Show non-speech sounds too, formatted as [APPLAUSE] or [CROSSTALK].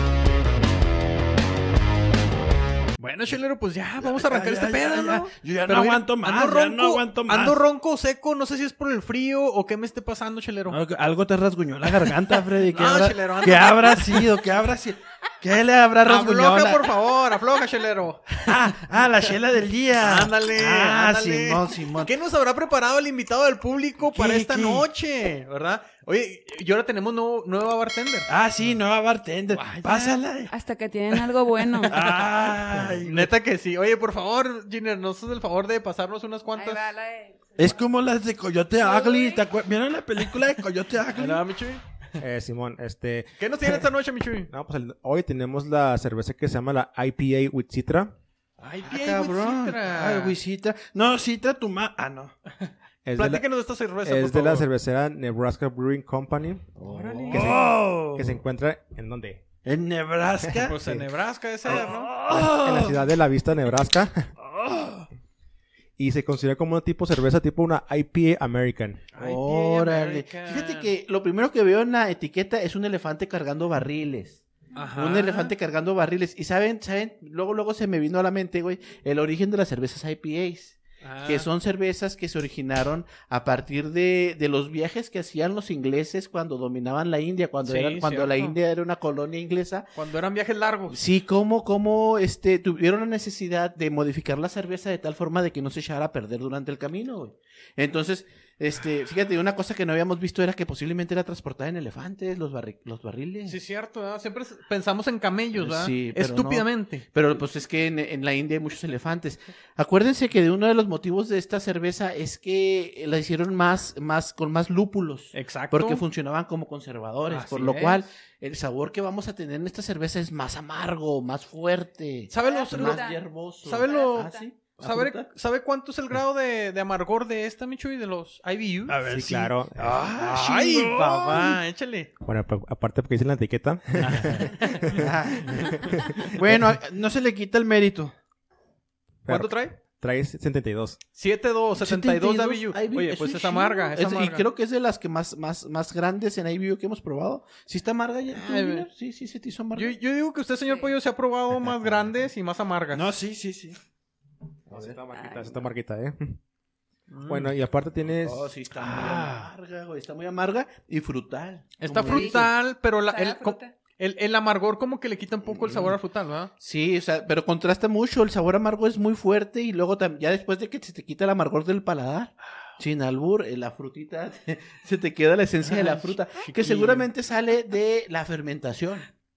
Bueno, chelero, pues ya, vamos a arrancar ya, este ya, pedo, ya. ¿no? Yo ya no Pero mira, aguanto más, ando ya no aguanto más. Ando ronco, seco, no sé si es por el frío o qué me esté pasando, chelero. Algo- Algo te rasguñó la garganta, Freddy. ¿Qué, No, habrá, chelero, anda. ¿qué habrá sido? ¿Qué habrá sido? ¿Qué le habrá rasguñado? afloja, la- por favor, afloja, chelero. Ah, ah, la chela del día. Ándale, [LAUGHS] Ah, ándale. Simón, Simón. ¿Qué nos habrá preparado el invitado del público para ¿Qué, esta qué? noche? ¿Verdad? Oye, y ahora tenemos nuevo- nueva bartender. Ah, sí, nueva bartender. Pásala. Hasta que tienen algo bueno. Ah, Ay, güey. Neta que sí. Oye, por favor, Giner, nos haces el favor de pasarnos unas Ahí cuantas. va la de- es como las de Coyote Ugly. ¿Te acuer- ¿Vieron la película de Coyote Ugly? ¿Verdad, Michuy? Eh, Simón, este. ¿Qué nos tiene esta noche, Michuy? No, pues el- hoy tenemos la cerveza que se llama la IPA with Citra. Ay, Ah, bien, cabrón. Ay, güey, Citra. No, Citra tu ma... Ah, no. Es de la, Platíquenos de esta cerveza, es por de la favor. cervecera Nebraska Brewing Company. Que, se, ¡Oh! que se encuentra en dónde? En Nebraska. Pues en Sí. Nebraska, esa, ¿no? Oh. En la ciudad de La Vista, Nebraska. y se considera como un tipo cerveza, tipo una IPA American. Ay, Órale. bien, American. Fíjate que lo primero que veo en la etiqueta es un elefante cargando barriles. Ajá. Un elefante cargando barriles. Y saben, saben, luego, luego se me vino a la mente, güey, el origen de las cervezas IPAs. Ah. Que son cervezas que se originaron a partir de, de los viajes que hacían los ingleses cuando dominaban la India, cuando, Sí, eran- cuando la cierto. India era una colonia inglesa. Cuando eran viajes largos. Sí, cómo, cómo este, tuvieron la necesidad de modificar la cerveza de tal forma de que no se echara a perder durante el camino, güey. Entonces, este, fíjate, una cosa que no habíamos visto era que posiblemente era transportada en elefantes, los, barri- los barriles. Sí, cierto, ¿verdad? Siempre s- pensamos en camellos, ¿verdad? Sí, pero no. Estúpidamente. Pero pues es que en, en la India hay muchos elefantes. Acuérdense que de uno de los motivos de esta cerveza es que la hicieron más, más, con más lúpulos. Exacto. Porque funcionaban como conservadores, Así por lo es. cual el sabor que vamos a tener en esta cerveza es más amargo, más fuerte. ¿Saben los, Fruta. los- Más hierboso. ¿Saben lo- Ah, sí? ¿Sabe, fruta? sabe cuánto es el grado de, de amargor de esta, Michuy, de los IBU? A ver, Sí, si- claro. Ah, ¡Ay, chingón. papá! Échale. Bueno, pero aparte porque dice en la etiqueta. Bueno, a- no se le quita el mérito. ¿Cuánto trae? Traes 72. 7.2, 72 de 72 IBU. Oye, es pues un es amarga, chingo. es Es- amarga. Y creo que es de las que más, más, más grandes en IBU que hemos probado. Si está amarga ya. tú, Ay, Miner? güey. sí, sí, se te hizo amarga. Yo, yo digo que usted, señor Sí. Pollo, se ha probado más grandes y más amargas. No, sí, sí, sí. Esta marquita, esta marquita, ¿eh? Bueno, y aparte tienes... Oh, sí, está Ah. muy amarga, güey. Está muy amarga y frutal. Está Como frutal, pero la- Sabe a el, com- fruta. el, el amargor como que le quita un poco el sabor a frutal, ¿verdad? Sí, o sea, pero contrasta mucho, el sabor amargo es muy fuerte y luego tam- ya después de que se te quita el amargor del paladar, Ah. sin albur, eh, la frutita, [LAUGHS] se te queda la esencia de la fruta, que seguramente sale de la fermentación.